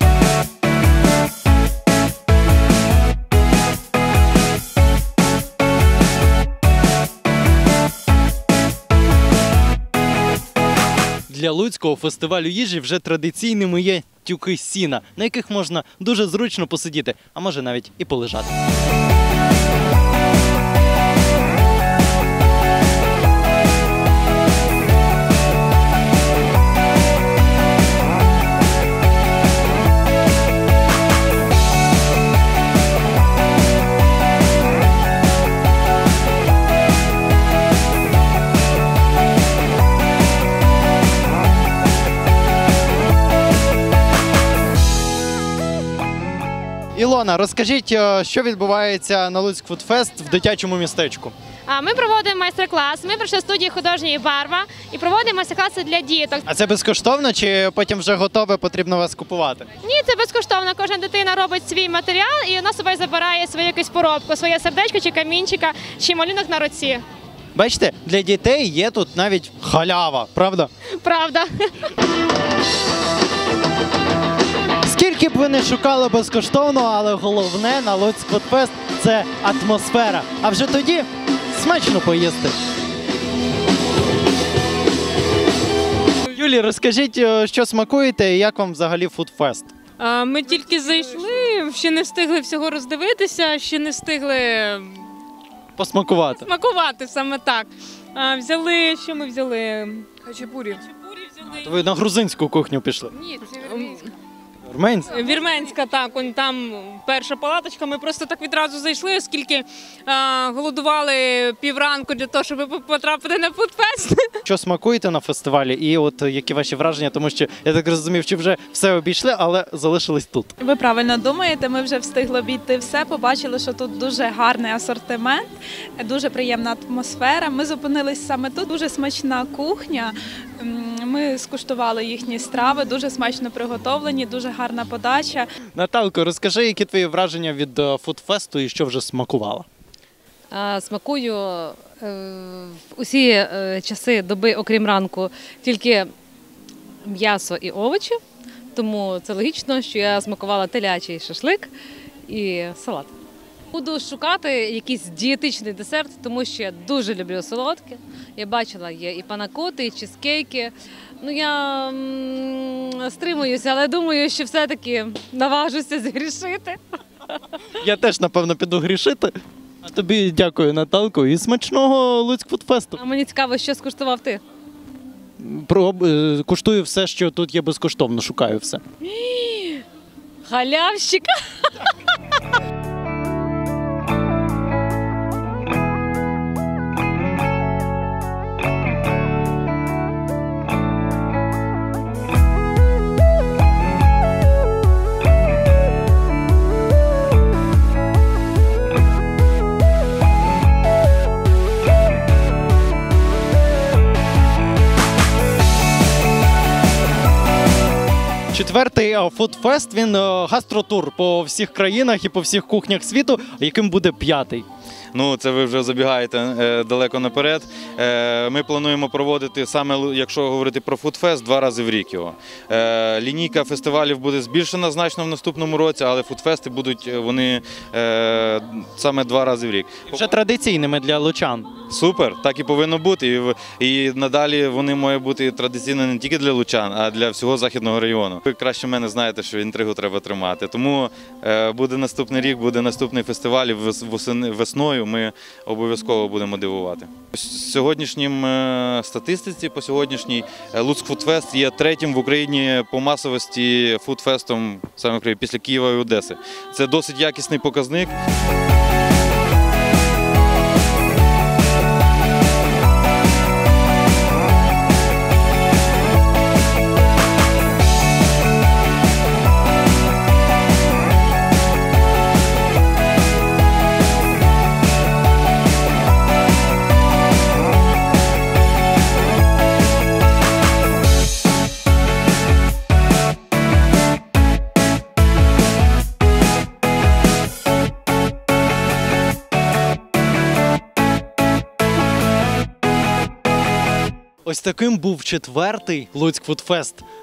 Для луцького фестивалю їжі вже традиційними є тюки сіна, на яких можна дуже зручно посидіти, а може навіть і полежати. Ілона, розкажіть, е, що відбувається на Луцьк Фудфест в дитячому містечку. Ми проводимо майстер-клас. Ми прийшли в студії художньої барва і проводимо майстер-класи для діток. А це безкоштовно чи потім вже готове, потрібно вас купувати? Ні, це безкоштовно. Кожна дитина робить свій матеріал і вона з собою забирає свою якусь поробку, своє сердечко чи камінчика, чи малюнок на руці. Бачите, для дітей є тут навіть халява, правда? Правда. Ви не шукали безкоштовно, але головне на Луцьк Фудфест – це атмосфера. А вже тоді смачно поїсти. Юлі, розкажіть, е, що смакуєте і як вам взагалі фудфест? А, Ми тільки зайшли, ще не встигли всього роздивитися, ще не встигли Посмакувати. смакувати саме так. А, Взяли, що ми взяли? Хачапурі. Чепурі взяли. Ви на грузинську кухню пішли. Ні, Вірменську? Вірменська, так, он там перша палаточка. Ми просто так відразу зайшли, оскільки а, голодували півранку для того, щоб потрапити на фудфест. Що смакуєте на фестивалі? І от е, які ваші враження? Тому що я так розумів, що вже все обійшли, але залишились тут. Ви правильно думаєте, ми вже встигли обійти все. Побачили, що тут дуже гарний асортимент, дуже приємна атмосфера. Ми зупинились саме тут. Дуже смачна кухня. Ми скуштували їхні страви, дуже смачно приготовлені, дуже гарна подача. Наталко, розкажи, які твої враження від е, фудфесту і що вже смакувала? Смакую е, в усі е, часи доби, окрім ранку, тільки м'ясо і овочі. Тому це логічно, що я смакувала телячий шашлик і салат. Буду шукати якийсь дієтичний десерт, тому що я дуже люблю солодке. Я бачила, є і панакоти, і чизкейки. Ну я м, стримуюся, але думаю, що все-таки наважуся згрішити. Я теж, напевно, піду грішити. А тобі дякую, Наталко, і смачного Луцьк Фудфесту. А мені цікаво, що скуштував ти. Проб... е, Куштую все, що тут є безкоштовно, шукаю все. Халявщик. Четвертий е, фудфест він е, гастротур по всіх країнах і по всіх кухнях світу, яким буде п'ятий. Ну, це ви вже забігаєте е, далеко наперед. Е, ми плануємо проводити саме, якщо говорити про фудфест, два рази в рік його. Е, лінійка фестивалів буде збільшена значно в наступному році, але фудфести будуть е, вони е, саме два рази в рік. Вже традиційними для лучан. Супер, так і повинно бути. І, і надалі вони мають бути традиційно не тільки для лучан, а для всього західного району. Ви мене знаєте, що інтригу треба тримати. Тому е, буде наступний рік, буде наступний фестиваль весною. Ми обов'язково будемо дивувати. Сьогоднішнім е, статистиці по сьогоднішній е, Луцьк Фудфест є третім в Україні по масовості фудфестом саме після Києва і Одеси. Це досить якісний показник. Ось таким був четвертий Луцьк Фудфест.